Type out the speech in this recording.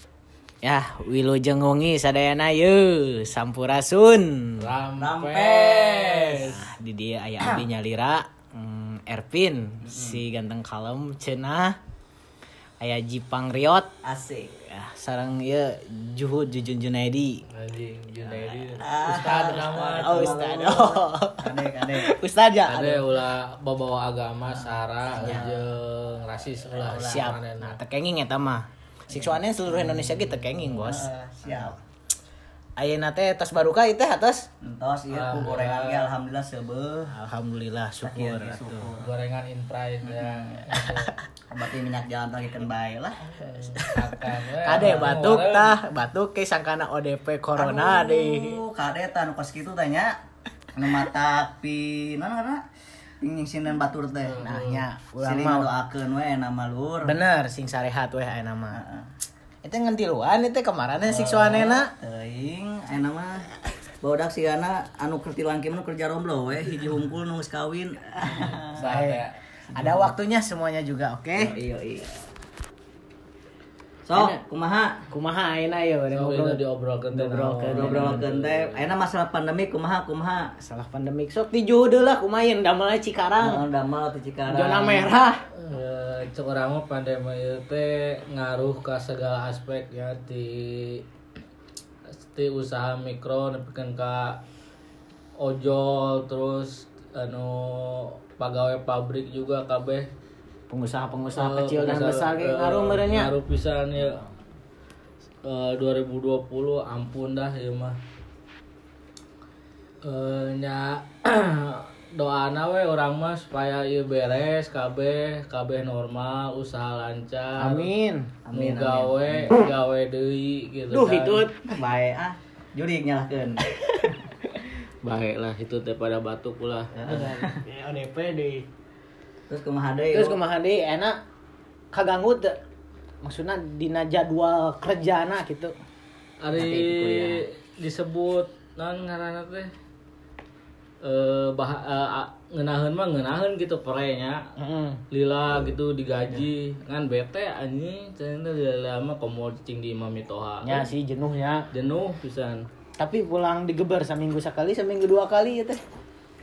Ya, wilujeng wengi sadayana ye sampurasun. Rampes. Nah, di dia aya abdi nyalira mm, Ervin si ganteng kalem cenah aya Jipang Riot. Asik. ya sarang ieu Juhud Jujun Junaidi. Anjing Junaidi. Ah, Ustad nama oh Ustad oh Kadek, kadek. Ustad ya ada ulah bawa agama sara jeung rasis ulah siap. nah tekenging eta mah siksuanen seluruh Indonesia gitu tekenging bos Eh, siap. ayeuna teh tos baruka ieu teh atos Entos ieu ku gorengan ge alhamdulillah seubeuh. alhamdulillah syukur gorengan in price ya Berarti minyak jalan tadi kan bae lah. kade batuk tah batuk ke sangkana ODP corona deh kade tah nu kos kitu tanya. Nu mata pi naon ngaranna? Nyingsinan batur teh. nah nya ulang Sili mau ngadoakeun we nama lur. bener sing sarehat weh aya nama. Itu ngentiluan itu kemarin siksuanena Teuing aya mah Bodak sigana anu kertilan kieu kerja romblo we hiji hungkul nu geus kawin. saya ada waktunya semuanya juga oke? Iya iya. So, kumaha? kumaha ayeuna ya bari Oh, ngobrol diobrolkeun teh Diobrolkeun. Ngobrol-ngobrol teh. Ayeuna masalah pandemi kumaha kumaha? salah pandemik sok dijuhud lah kumain damel Cikarang Heeh, damel teh Cikarang. zona merah Eh, cek orang mah pandemi ieu teh ngaruh ka segala aspek ya di di usaha mikro nepikeun ka ojol terus anu pegawai pabrik juga kabeh pengusaha-pengusaha Eh, kecil dan pengusaha, besar ge eh, ngaruh merenya. ngaruh pisan ya. Eh, 2020 ampun dah ya mah. Eh, nya doana we orang mah supaya ieu beres kabeh kabeh normal usaha lancar. Amin. Amin, Nu gawe gawe deui gitu duh kan. hitut. Bae ah. Jurik nyalahkeun. baik lah itu teh pada batuk ulah ODP deh Terus kumaha deui? terus kumaha deui enak. Kaganggu teu maksudnya dina jadwal kerjana gitu Ari disebut non ngaranna teh eh bah eh, ngeunaheun mah ngeunaheun gitu perenya. Heeh. lila gitu digaji. Kan bete anjing. Cenah lila mah komo cing di imam toha ya sih jenuhnya. Jenuh pisan. Tapi pulang digeber seminggu sekali seminggu dua kali ya teh